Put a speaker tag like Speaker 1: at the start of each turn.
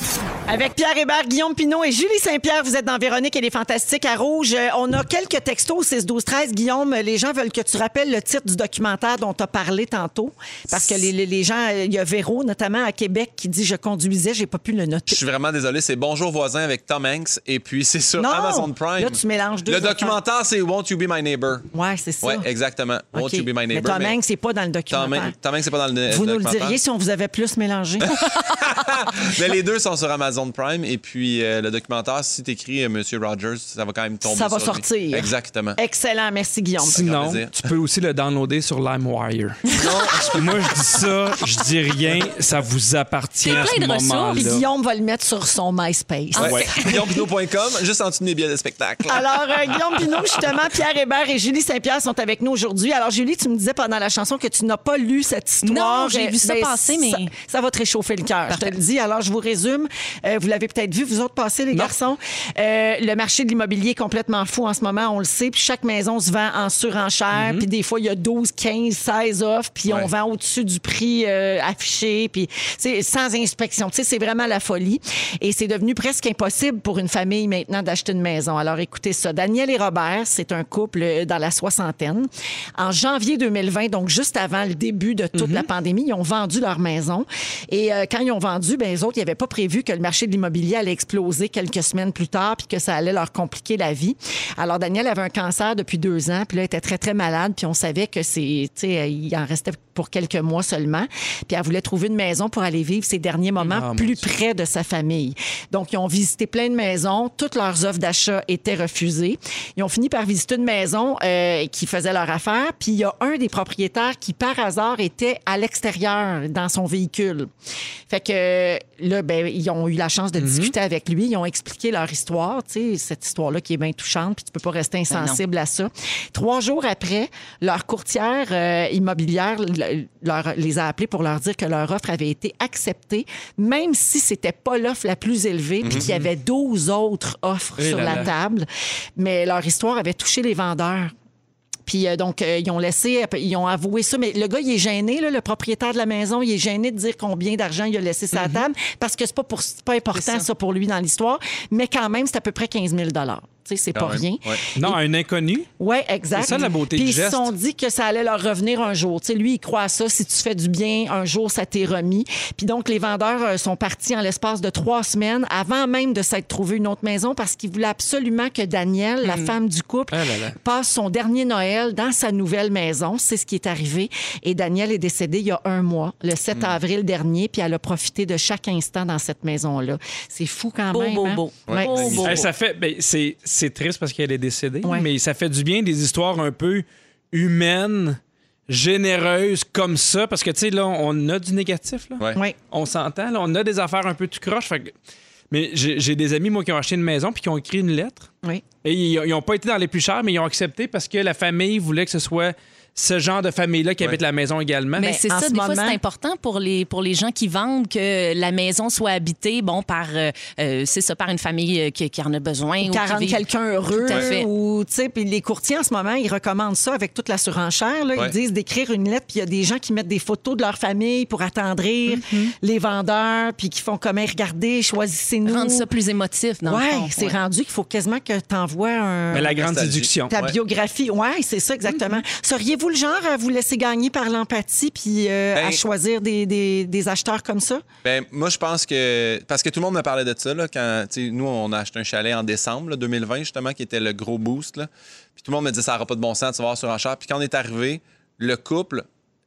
Speaker 1: Avec Pierre Hébert, Guillaume Pinot et Julie Saint-Pierre, vous êtes dans Véronique et les Fantastiques à Rouge. Euh, On a quelques textos 6 12 13 Guillaume, euh, les gens veulent que tu rappelles le titre du documentaire dont tu as parlé tantôt parce que les, les- les gens euh, il y a Véro notamment à Québec qui dit je conduisais, j'ai pas pu le noter.
Speaker 2: Je suis vraiment désolé, c'est Bonjour voisin avec Tom Hanks et puis c'est sur
Speaker 1: Non!
Speaker 2: Amazon Prime.
Speaker 1: Là, tu mélanges deux
Speaker 2: Le
Speaker 1: affaires.
Speaker 2: documentaire, c'est Won't You Be My Neighbor.
Speaker 1: Ouais, c'est ça.
Speaker 2: Ouais, exactement.
Speaker 1: OK.
Speaker 2: Won't You Be My
Speaker 1: Mais
Speaker 2: Neighbor.
Speaker 1: Tom Hanks, c'est pas dans le
Speaker 2: Tom
Speaker 1: documentaire.
Speaker 2: Hanks- Tom Hanks, c'est pas dans le
Speaker 1: vous
Speaker 2: le
Speaker 1: nous le
Speaker 2: documentaire.
Speaker 1: diriez si on vous avait plus mélangé.
Speaker 2: Mais les deux sont sur Amazon Prime et puis euh, le documentaire, si t'écris euh, Monsieur Rogers, ça va quand même tomber
Speaker 1: Ça va
Speaker 2: sur lui.
Speaker 1: sortir.
Speaker 2: Exactement.
Speaker 1: Excellent, merci Guillaume.
Speaker 2: grand
Speaker 3: Sinon,
Speaker 2: plaisir.
Speaker 3: tu peux aussi le downloader sur LimeWire. Moi, je dis ça, je dis rien, ça vous appartient
Speaker 4: Il y a
Speaker 3: à ce
Speaker 4: plein de ressources.
Speaker 1: Puis
Speaker 3: moment-là.
Speaker 1: Guillaume va le mettre sur son MySpace.
Speaker 2: Ouais. guillaumepinot.com, juste en dessous de mes billets de spectacle.
Speaker 1: Ah, Alors, euh, Guillaume Pinot, justement, Pierre Hébert et Julie Saint-Pierre sont avec nous aujourd'hui. Alors, Julie, tu me disais pendant la chanson que tu n'as pas lu cette histoire.
Speaker 4: Non, j'ai
Speaker 1: Euh,
Speaker 4: vu ça passer, mais-
Speaker 1: Ça, ça va te réchauffer le cœur, je te le dis. Alors, je vous résume. Euh, vous l'avez peut-être vu, vous autres passer, les garçons. Euh, le marché de l'immobilier est complètement fou en ce moment, on le sait. Puis chaque maison se vend en
Speaker 4: Mhm.
Speaker 1: surenchère. Puis des fois, il y a 12, 15, 16 offres. Puis
Speaker 2: Ouais.
Speaker 1: on vend au-dessus du prix euh, affiché. Puis c'est sans inspection. Tu sais, c'est vraiment la folie. Et c'est devenu presque impossible pour une famille maintenant d'acheter une maison. Alors écoutez ça. Daniel et Robert, c'est un couple euh, dans la soixantaine. En janvier 2020, donc juste avant le début de toute la pandémie, ils ont vendu leur maison. Et euh, quand ils ont vendu, ben, les autres, ils n'avaient pas prévu que le marché de l'immobilier allait exploser quelques semaines plus tard puis que ça allait leur compliquer la vie. Alors Daniel avait un cancer depuis deux ans, puis là, elle était très, très malade, puis on savait que c'est, tu sais, il en restait pour quelques mois seulement. Puis elle voulait trouver une maison pour aller vivre ses derniers moments
Speaker 3: mon
Speaker 1: plus près de sa famille. Donc, ils ont visité plein de maisons. Toutes leurs offres d'achat étaient refusées. Ils ont fini par visiter une maison euh, qui faisait leur affaire. Puis, il y a un des propriétaires qui, par hasard, était à l'extérieur dans son véhicule. Fait que euh, là, ben, ils ont eu la chance de discuter avec lui. Ils ont expliqué leur histoire, tu sais, cette histoire-là qui est bien touchante. Puis, tu peux pas rester
Speaker 4: non.
Speaker 1: insensible sensible à ça. Trois jours après, leur courtière euh, immobilière le- leur- les a appelés pour leur dire que leur offre avait été acceptée, même si c'était pas l'offre la plus élevée, puis qu'il y avait 12 autres offres
Speaker 3: Et
Speaker 1: sur
Speaker 3: là
Speaker 1: la
Speaker 3: là.
Speaker 1: table. Mais leur histoire avait touché les vendeurs. Puis euh, donc, euh, ils ont laissé, euh, ils ont avoué ça. Mais le gars, il est gêné, là, le propriétaire de la maison, il est gêné de dire combien d'argent il a laissé sur la table parce que c'est pas, pour, c'est pas important, ça. pour lui dans l'histoire. Mais quand même, c'est à peu près 15 000 tu Tu sais, c'est
Speaker 2: Quand
Speaker 1: pas
Speaker 2: même.
Speaker 1: rien.
Speaker 2: Ouais.
Speaker 3: Non, un inconnu.
Speaker 1: Oui, exact.
Speaker 3: C'est ça, la beauté
Speaker 1: Puis
Speaker 3: du
Speaker 1: ils se
Speaker 3: geste.
Speaker 1: sont dit que ça allait leur revenir un jour. Tu sais, lui, il croit à ça. Si tu fais du bien, un jour, ça t'est remis. Puis donc, les vendeurs euh, sont partis en l'espace de trois semaines avant même de s'être trouvé une autre maison parce qu'ils voulaient absolument que Danielle, la femme du couple,
Speaker 3: Ah là là.
Speaker 1: passe son dernier Noël dans sa nouvelle maison. C'est ce qui est arrivé. Et Danielle est décédée il y a un mois, le
Speaker 3: Mm.
Speaker 1: 7 avril dernier. Puis elle a profité de chaque instant dans cette maison-là. C'est fou quand
Speaker 4: Beau,
Speaker 1: même.
Speaker 4: beau,
Speaker 1: hein?
Speaker 4: beau.
Speaker 1: Ouais.
Speaker 4: Beau, beau,
Speaker 3: Eh,
Speaker 4: beau.
Speaker 3: ça fait, ben, c'est, c'est triste parce qu'elle est décédée,
Speaker 1: Ouais.
Speaker 3: mais ça fait du bien des histoires un peu humaines, généreuses comme ça, parce que tu sais là, on a du négatif là.
Speaker 2: Ouais.
Speaker 1: Ouais.
Speaker 3: On s'entend, là, on a des affaires un peu tout croche. fait que- Mais j'ai, j'ai des amis moi qui ont acheté une maison puis qui ont écrit une lettre.
Speaker 1: Oui.
Speaker 3: Et ils n'ont pas été dans les plus chers, mais ils ont accepté parce que la famille voulait que ce soit ce genre de famille-là qui
Speaker 2: Ouais.
Speaker 3: habite la maison également.
Speaker 4: Mais
Speaker 1: Ben,
Speaker 4: c'est
Speaker 1: en
Speaker 4: ça,
Speaker 1: ce
Speaker 4: des fois,
Speaker 1: moment-
Speaker 4: c'est important pour les, pour les gens qui vendent que la maison soit habitée, bon, par, euh, euh, c'est ça, par une famille euh, qui, qui en a besoin. ou
Speaker 1: Qui
Speaker 4: qui
Speaker 1: rendre
Speaker 4: vit-
Speaker 1: quelqu'un heureux.
Speaker 4: Tout à fait.
Speaker 1: Ou, tu sais, puis les courtiers, en ce moment, ils recommandent ça avec toute la surenchère. là.
Speaker 2: Ouais.
Speaker 1: Ils disent d'écrire une lettre, puis il y a des gens qui mettent des photos de leur famille pour attendrir
Speaker 4: Mm-hmm.
Speaker 1: les vendeurs, puis qui font comme, Hey, regardez, choisissez-nous.
Speaker 4: Rendre ça plus émotif, dans
Speaker 1: Oui,
Speaker 4: le fond.
Speaker 1: c'est
Speaker 4: Ouais.
Speaker 1: rendu qu'il faut quasiment que tu envoies un...
Speaker 3: Mais la grande
Speaker 2: nostalgie.
Speaker 3: séduction.
Speaker 1: Ta
Speaker 2: Ouais.
Speaker 1: biographie, oui, c'est ça exactement.
Speaker 4: Mm-hmm.
Speaker 1: Seriez-vous le genre à vous laisser gagner par l'empathie puis euh,
Speaker 2: Ben-
Speaker 1: à choisir des, des- des acheteurs comme ça?
Speaker 2: Ben, moi, je pense que. Parce que tout le monde me parlait de ça, là, quand. tu sais, Nous, on a acheté un chalet en décembre là, 2020, justement, qui était le gros boost. Là. Puis tout le monde me disait, ça n'aura pas de bon sens, tu vas voir sur enchère. Puis quand on est arrivé, le couple